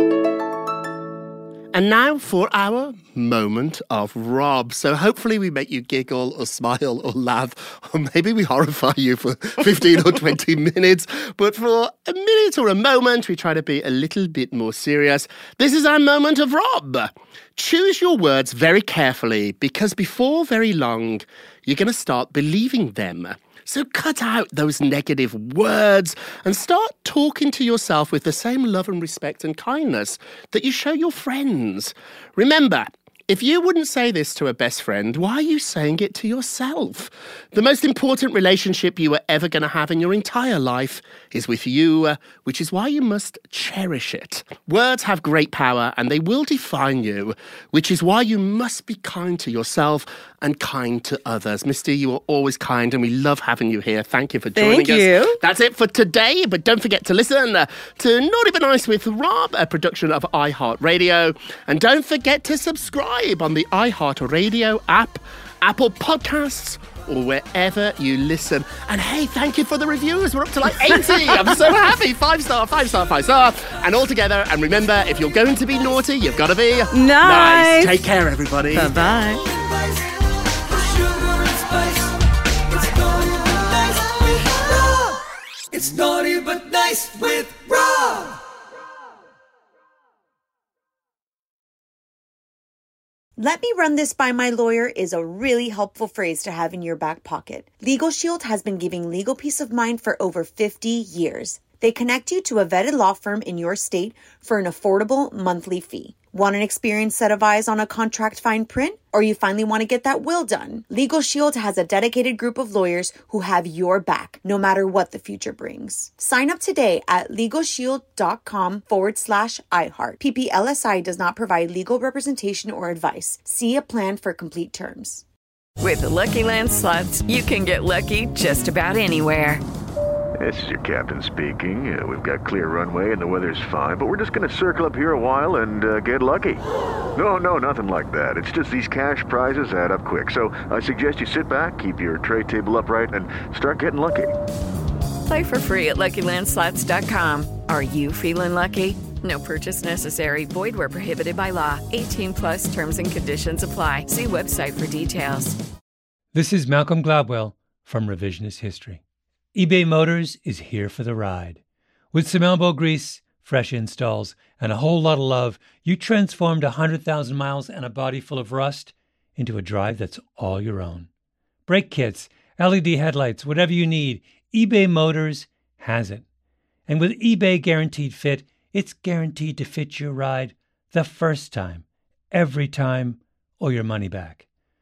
And now for our moment of Rob. So hopefully we make you giggle or smile or laugh, or maybe we horrify you for 15 or 20 minutes. But for a minute or a moment, we try to be a little bit more serious. This is our moment of Rob. Choose your words very carefully because before very long, you're going to start believing them. So cut out those negative words and start talking to yourself with the same love and respect and kindness that you show your friends. Remember, if you wouldn't say this to a best friend, why are you saying it to yourself? The most important relationship you are ever going to have in your entire life is with you, uh, which is why you must cherish it. Words have great power and they will define you, which is why you must be kind to yourself and kind to others. Misty, you are always kind and we love having you here. Thank you for joining Thank us. you. That's it for today, but don't forget to listen uh, to Naughty But Nice with Rob, a production of iHeartRadio. And don't forget to subscribe on the iHeartRadio app, Apple Podcasts, or wherever you listen. And hey, thank you for the reviews. We're up to like 80. I'm so happy. Five star, five star, five star. And all together. And remember, if you're going to be naughty, you've got to be Nice. Take care, everybody. Bye bye. It's naughty but nice with Rob. Let me run this by my lawyer is a really helpful phrase to have in your back pocket. Legal Shield has been giving legal peace of mind for over 50 years. They connect you to a vetted law firm in your state for an affordable monthly fee. Want an experienced set of eyes on a contract fine print? Or you finally want to get that will done? Legal Shield has a dedicated group of lawyers who have your back, no matter what the future brings. Sign up today at LegalShield.com forward slash iHeart. PPLSI does not provide legal representation or advice. See a plan for complete terms. With the Lucky Land slots, you can get lucky just about anywhere. This is your captain speaking. Uh, we've got clear runway and the weather's fine, but we're just going to circle up here a while and uh, get lucky. No, no, nothing like that. It's just these cash prizes add up quick. So I suggest you sit back, keep your tray table upright, and start getting lucky. Play for free at LuckyLandSlots.com. Are you feeling lucky? No purchase necessary. Void where prohibited by law. 18 plus terms and conditions apply. See website for details. This is Malcolm Gladwell from Revisionist History. eBay Motors is here for the ride. With some elbow grease, fresh installs, and a whole lot of love, you transformed 100,000 miles and a body full of rust into a drive that's all your own. Brake kits, LED headlights, whatever you need, eBay Motors has it. And with eBay Guaranteed Fit, it's guaranteed to fit your ride the first time, every time, or your money back.